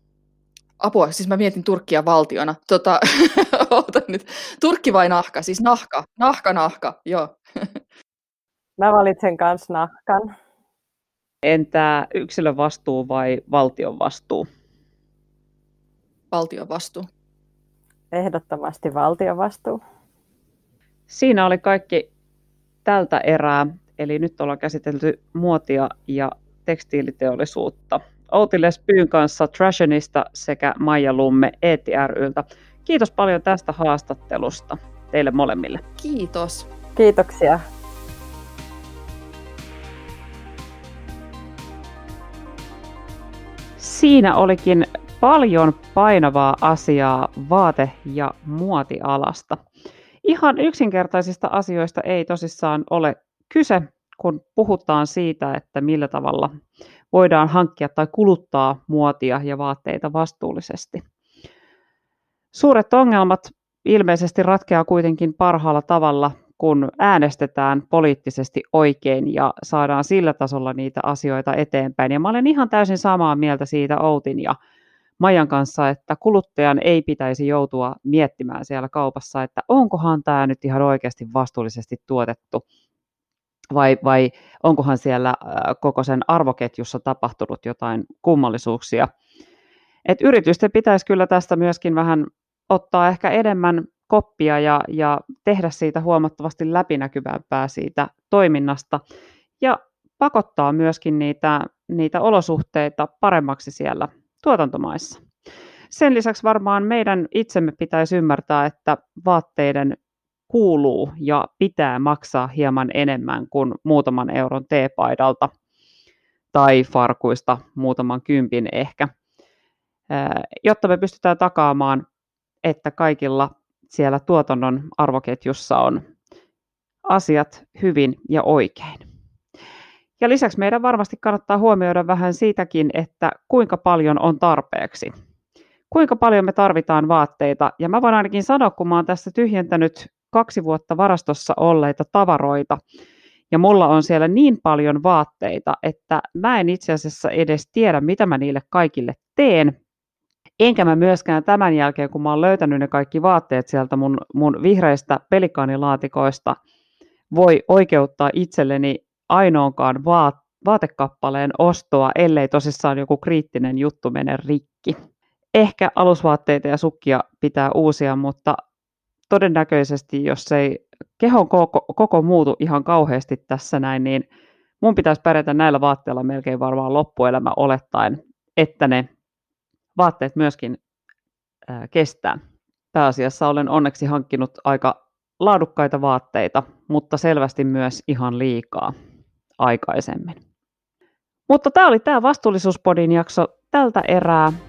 apua, siis mä mietin Turkkia valtiona. Tota, oota nyt. Turkki vai nahka? Siis nahka. Nahka, nahka, joo. mä valitsen kans nahkan. Entä yksilön vastuu vai valtion vastuu? Valtion vastuu. Ehdottomasti valtion vastuu. Siinä oli kaikki tältä erää. Eli nyt ollaan käsitelty muotia ja tekstiiliteollisuutta. Outi Lespyyn kanssa Trashionista sekä Maija Lumme Eetti ryltä. Kiitos paljon tästä haastattelusta teille molemmille. Kiitos. Kiitoksia. Siinä olikin paljon painavaa asiaa vaate- ja muotialasta. Ihan yksinkertaisista asioista ei tosissaan ole kyse, kun puhutaan siitä, että millä tavalla voidaan hankkia tai kuluttaa muotia ja vaatteita vastuullisesti. Suuret ongelmat ilmeisesti ratkeaa kuitenkin parhaalla tavalla, kun äänestetään poliittisesti oikein ja saadaan sillä tasolla niitä asioita eteenpäin. Ja mä olen ihan täysin samaa mieltä siitä Outin ja Majan kanssa, että kuluttajan ei pitäisi joutua miettimään siellä kaupassa, että onkohan tämä nyt ihan oikeasti vastuullisesti tuotettu vai, vai onkohan siellä koko sen arvoketjussa tapahtunut jotain kummallisuuksia. Et yritysten pitäisi kyllä tästä myöskin vähän ottaa ehkä enemmän koppia ja, ja tehdä siitä huomattavasti läpinäkyvämpää siitä toiminnasta ja pakottaa myöskin niitä, niitä olosuhteita paremmaksi siellä tuotantomaissa. Sen lisäksi varmaan meidän itsemme pitäisi ymmärtää, että vaatteiden kuuluu ja pitää maksaa hieman enemmän kuin muutaman euron teepaidalta tai farkuista muutaman kympin ehkä, jotta me pystytään takaamaan, että kaikilla siellä tuotannon arvoketjussa on asiat hyvin ja oikein. Ja lisäksi meidän varmasti kannattaa huomioida vähän siitäkin, että kuinka paljon on tarpeeksi. Kuinka paljon me tarvitaan vaatteita. Ja mä voin ainakin sanoa, kun mä oon tässä tyhjentänyt kaksi vuotta varastossa olleita tavaroita, ja mulla on siellä niin paljon vaatteita, että mä en itse asiassa edes tiedä, mitä mä niille kaikille teen. Enkä mä myöskään tämän jälkeen, kun mä oon löytänyt ne kaikki vaatteet sieltä mun, mun vihreistä pelikaanilaatikoista, voi oikeuttaa itselleni ainoankaan vaat, vaatekappaleen ostoa, ellei tosissaan joku kriittinen juttu mene rikki. Ehkä alusvaatteita ja sukkia pitää uusia, mutta todennäköisesti, jos ei kehon koko, koko muutu ihan kauheasti tässä näin, niin mun pitäisi pärjätä näillä vaatteilla melkein varmaan loppuelämä olettaen, että ne vaatteet myöskin ää, kestää. Pääasiassa olen onneksi hankkinut aika laadukkaita vaatteita, mutta selvästi myös ihan liikaa aikaisemmin. Mutta tämä oli tämä vastuullisuuspodin jakso tältä erää.